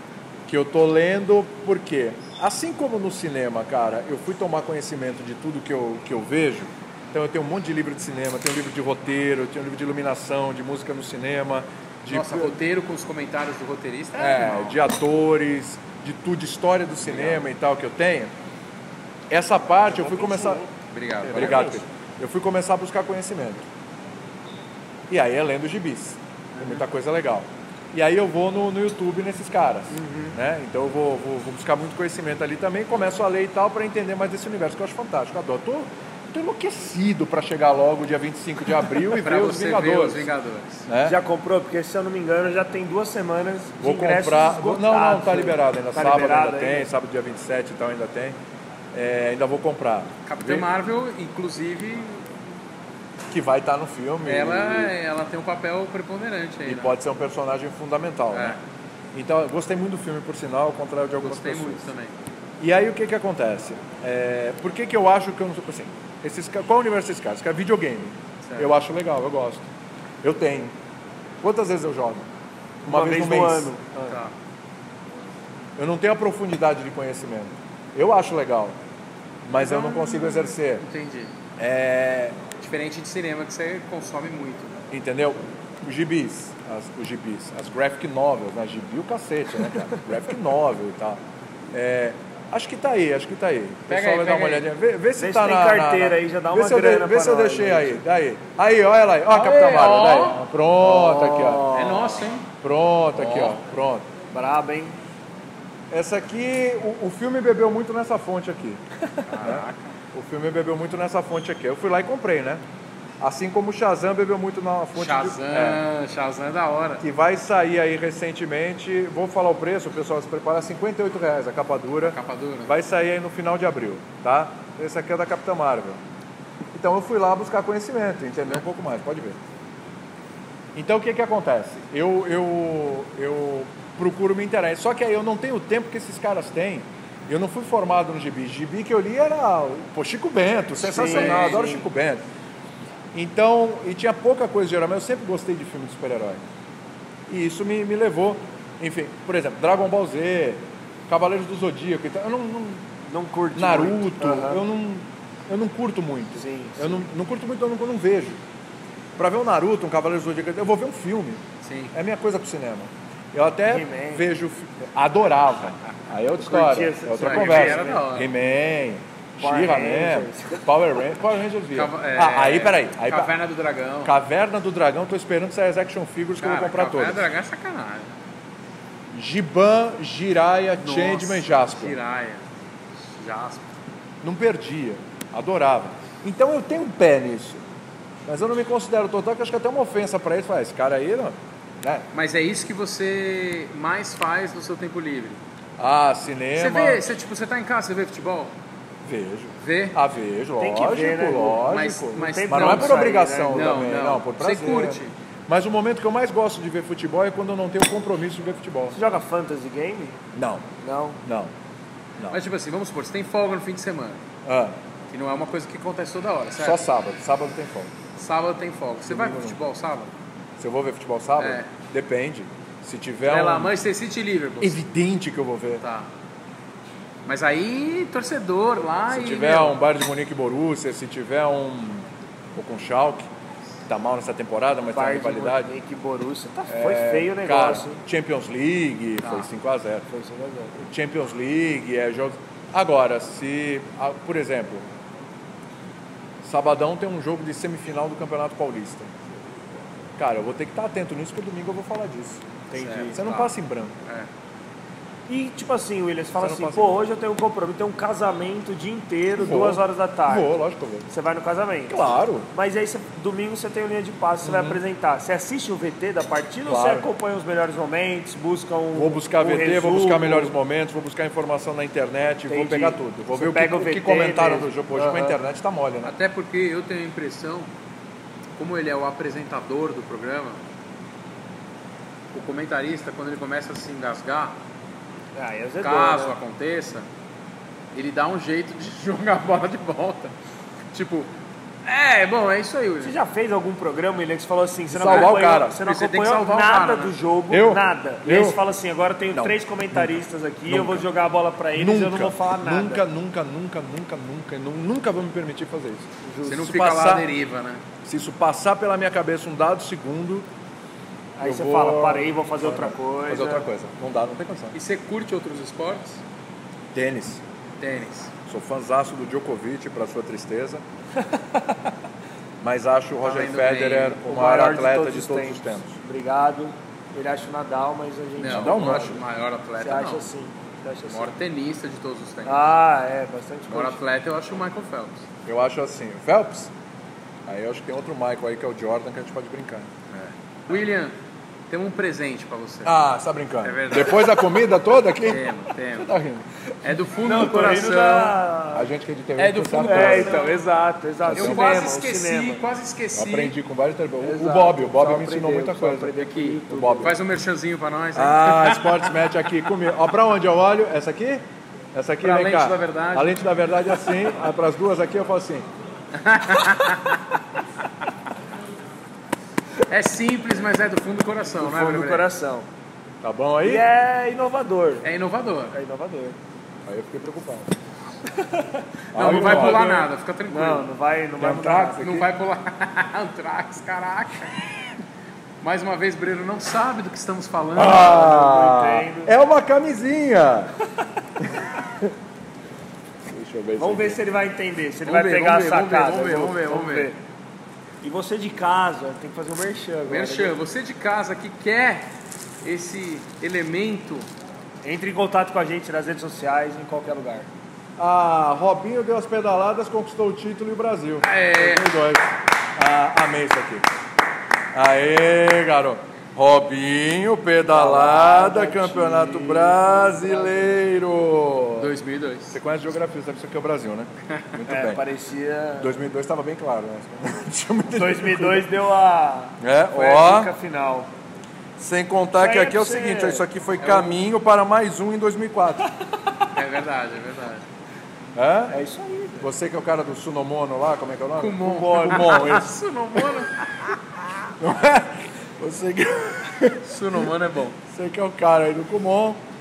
que eu tô lendo porque assim como no cinema, cara, eu fui tomar conhecimento de tudo que eu, que eu vejo. Então eu tenho um monte de livro de cinema, tenho livro de roteiro, tenho um livro de iluminação, de música no cinema, de nossa, roteiro com os comentários do roteirista. é, animal. de atores, de tudo, de história do cinema e tal que eu tenho. Essa parte eu fui começar Obrigado. Obrigado. Pedro. Eu fui começar a buscar conhecimento. E aí é lendo gibis. Tem muita coisa legal. E aí eu vou no, no YouTube nesses caras. Né? Então eu vou, vou- vou buscar muito conhecimento ali também, começo a ler e tal para entender mais desse universo que eu acho fantástico. Adoro. Tô, tô enlouquecido para chegar logo dia 25 de abril e Pra ver os você ver os Vingadores. Vingadores. né? Já comprou? Porque se eu não me engano, já tem duas semanas de Vou ingressos comprar. Vou- Não, não, esgotados. tá liberado ainda. Tá sábado liberado ainda ainda? tem, sábado dia 27 e tal ainda tem. É, ainda vou comprar. Capitã Vi- Marvel, inclusive, Que vai estar no filme. ela, e- ela tem um papel preponderante aí. E né? pode ser um personagem fundamental, É. né? Então, eu gostei muito do filme, por sinal, ao contrário de algumas Gostei pessoas. muito também. E aí, o que que acontece? É, por que que eu acho que eu não sou... Assim, esses, ca- qual é o universo desses caras? Que é videogame. Certo. Eu acho legal, eu gosto. Eu tenho. Quantas vezes eu jogo? Uma, vez, no mês. ano. Ah. Ah, Tá. Eu não tenho a profundidade de conhecimento. Eu acho legal, mas eu não consigo exercer. Entendi. É, Diferente de cinema que você consome muito. né? Entendeu? Os gibis, as, os gibis, as graphic novels, né? Gibi o cacete, né, cara? graphic novel e tal. É, acho que tá aí, acho que tá aí. O Pega pessoal aí, vai pega dar uma aí. olhadinha. Vê, vê se Vê se tá tem na, na- carteira na- aí, já dá vê uma se eu grana Vê pra se eu nós, deixei gente. aí, daí. Aí, olha lá, ó a Capitã Aí, Marvel, ó. daí. Pronto aqui, ó. É nosso, hein? Pronto aqui, ó. Pronto. Brabo, hein? Essa aqui, o, o filme bebeu muito nessa fonte aqui. o filme bebeu muito nessa fonte aqui. Eu fui lá e comprei, né? Assim como o Shazam bebeu muito na fonte de... Shazam, É Shazam é da hora. que vai sair aí recentemente. Vou falar o preço, pessoal, se prepara, R$ 58 reais a capa dura. Capa dura. Vai sair aí no final de abril, tá? Esse aqui é da Capitã Marvel. Então eu fui lá buscar conhecimento, entendeu? Um pouco mais, pode ver. Então o que que acontece? Eu, eu, eu procuro me interar. Só que aí eu não tenho o tempo que esses caras têm. Eu não fui formado no gibi. Gibi que eu li era pô, Chico Bento, sensacional, Sim, adoro sim. Chico Bento. Então, e tinha pouca coisa geral, mas eu sempre gostei de filme de super-herói. E isso me, me levou, enfim, por exemplo, Dragon Ball Z, Cavaleiros do Zodíaco, então, eu não, não- Não curte muito. Naruto, Aham. eu, não, eu não curto muito. assim. Sim, Eu não, não curto muito, eu não, eu não vejo. Pra ver um Naruto, um Cavaleiro do Zodíaco, eu vou ver um filme. Sim. É a minha coisa pro cinema. Eu até He-Man. vejo. fi- Adorava. Aí é outra história. curtia É outra essa- conversa. He-Man era da hora. He-Man, Power She-Ra Rangers. mesmo, Power Rangers. Power Rangers via. Cava- é, Ah, aí, peraí. Aí, Caverna... Caverna do Dragão. do Dragão, tô esperando sair as action figures que eu vou Cara, comprar Caverna do todas. Dragão é sacanagem. Giban, Jiraiya, Changeman Nossa, e Jasper. Jiraiya. Jasper. Não perdia, adorava. Então eu tenho um pé nisso. Mas eu não me considero total, que acho que até uma ofensa pra eles. Falar, esse cara aí, não. Né? Mas é isso que você mais faz no seu tempo livre. Ah, Você cinema. vê, você, tipo, você tá em casa, você vê futebol? Vejo. Vê? Ah, vejo, Tem que lógico, ver, né, Gu? lógico. Mas- mas Mas não não é por isso aí, obrigação né? Não, também, não, não. por Você prazer. curte. Mas o momento que eu mais gosto de ver futebol é quando eu não tenho compromisso de ver futebol. Você joga fantasy game? Não, Não. não. Mas tipo assim, vamos supor, você tem folga no fim de semana, Ah, que não é uma coisa que acontece toda hora, só certo? sábado. Sábado tem folga. Sábado tem folga. Você vai pro futebol sábado? Se eu vou ver futebol sábado, É. depende. Se tiver Vai é lá, um- Manchester City e Liverpool. evidente que eu vou ver. Tá. Mas aí, torcedor lá Se e... tiver meu, um Bayern de Munique e Borussia, se tiver um ou com Schalke, que tá mal nessa temporada, mas Bayern tem uma de rivalidade. Munique, Borussia. Tá, foi É, feio o cara, negócio. hein? Champions League, Tá. foi 5 a 0. Foi sem razão. Champions League, é jogos. Agora, se, ah, por exemplo, se Sabadão tem um jogo de semifinal do Campeonato Paulista. Cara, eu vou ter que estar atento nisso, porque domingo eu vou falar disso. Entendi. Você não Tá. passa em branco. É. E tipo assim, William, você fala Você assim, não pô, hoje eu tenho um compromisso, tenho um casamento o dia inteiro, Vou. duas horas da tarde. Vou, lógico que eu vou. Você vai no casamento. Claro. Uhum. Mas aí, você- domingo você tem o linha de passe, você vai apresentar. Você assiste o VT da partida ou você Claro. acompanha os melhores momentos, busca um. Vou buscar um VT, vou resumo? buscar melhores momentos, vou buscar informação na internet, vou Entendi. pegar tudo. Vou Você ver o que, pega o o que VT comentaram mesmo. do jogo hoje, porque Aham. a internet tá mole, né? Até porque eu tenho a impressão, como ele é o apresentador do programa, o comentarista, quando ele começa a se engasgar, Ah, aí É azedou, caso né? aconteça, ele dá um jeito de jogar a bola de volta. Tipo, é, bom, é isso aí, Você William. já fez algum programa, William, que você falou assim, você não Salvar o acompanhou, cara. Você não Você tem que acompanhou salvar o nada cara, né? do jogo, Eu? nada. E aí Eu? você fala assim, agora eu tenho Não. três comentaristas aqui, eu vou jogar a bola pra eles e eu não vou falar nada. nunca, nunca, nunca, nunca, nunca, nu- nunca vou me permitir fazer isso. Você Se não isso fica lá à passar- deriva, né? Se isso passar pela minha cabeça um dado segundo, Aí Eu você vou- fala, parei, vou fazer outra coisa. fazer é outra coisa. Não dá, não tem condição. E você curte outros esportes? Tênis. Tênis. Sou fãzaço do Djokovic, para sua tristeza. Mas acho o Roger indo Federer bem. o Tá O maior maior atleta de todos, os tempos. Obrigado. Ele acha o Nadal, mas a gente Não, dá um não acho nó. o maior Você atleta, acha não. assim? Você acha O assim? maior tenista de todos os tempos. Ah, é, bastante o maior coisa. atleta eu acho o Michael Phelps. Eu acho assim, o Phelps. Aí eu acho que tem outro Michael aí que é o Jordan que a gente pode brincar. William, temos um presente pra você. Ah, você tá brincando? É verdade. É. Depois da comida toda aqui? Temos, temos. Tá rindo. É do fundo Não, tá do tô rindo coração. da... A gente que é de TV É do não fundo sabe. É, então, exato, exato. Eu Cinema, quase o esqueci, cinema. quase Eu esqueci. aprendi com vários terapeutas. O Exato. Bob, o Bob Só me ensinou aprendeu, muita só coisa. aprendeu Aqui, O Bob. faz um merchanzinho pra nós. hein? Ah, Sports Match aqui comigo. Ó, pra onde eu olho? Essa aqui? Essa aqui, Pra vem lente cá. da verdade. A lente da verdade é assim, aí pras duas aqui eu falo assim. É simples, mas é do fundo do coração, né, Fundo do Brebré? coração. Tá bom aí? E é inovador. É inovador. É inovador. Aí eu fiquei preocupado. né? Não, não vai pular nada, fica tranquilo. Ah, Não, não vai, não vai um mudar. táxi? nada. Não vai pular. Antrax, caraca. Mais uma vez, Breno não sabe do que estamos falando. Ah, Não entendo. é uma camisinha. Deixa eu ver Vamos isso ver aqui. se ele vai entender, se ele vai Vamos ver, pegar vamos ver, a vamos ver, sacada. vamos ver, vamos ver, vamos ver. E você de casa, tem que fazer um merchan agora. Merchan, você de casa que quer esse elemento Entre em contato com a gente nas redes sociais, em qualquer lugar. Ah, Robinho deu as pedaladas, conquistou o título e o Brasil. É. 2002. Ah, amei isso aqui. Aê, garoto. Robinho, pedalada, campeonato brasileiro. 2002. Você conhece geografia, sabe isso aqui é o Brasil, né? Muito É, bem. parecia. 2002 estava bem claro, né? Tinha muita 2002 deu a. É, Foi um a ó. dica final. Sem contar que Isso aí aqui é o é pra seguinte, você- ó, isso aqui foi caminho para mais um em 2004. É verdade, é verdade. Hã? É isso aí. Você que é o cara do Sunomono lá, como é que é o nome? Kumon. Kumon, esse. Sunomano. Não é? Você que, Sunomano é bom. você que é o cara aí do Kumon.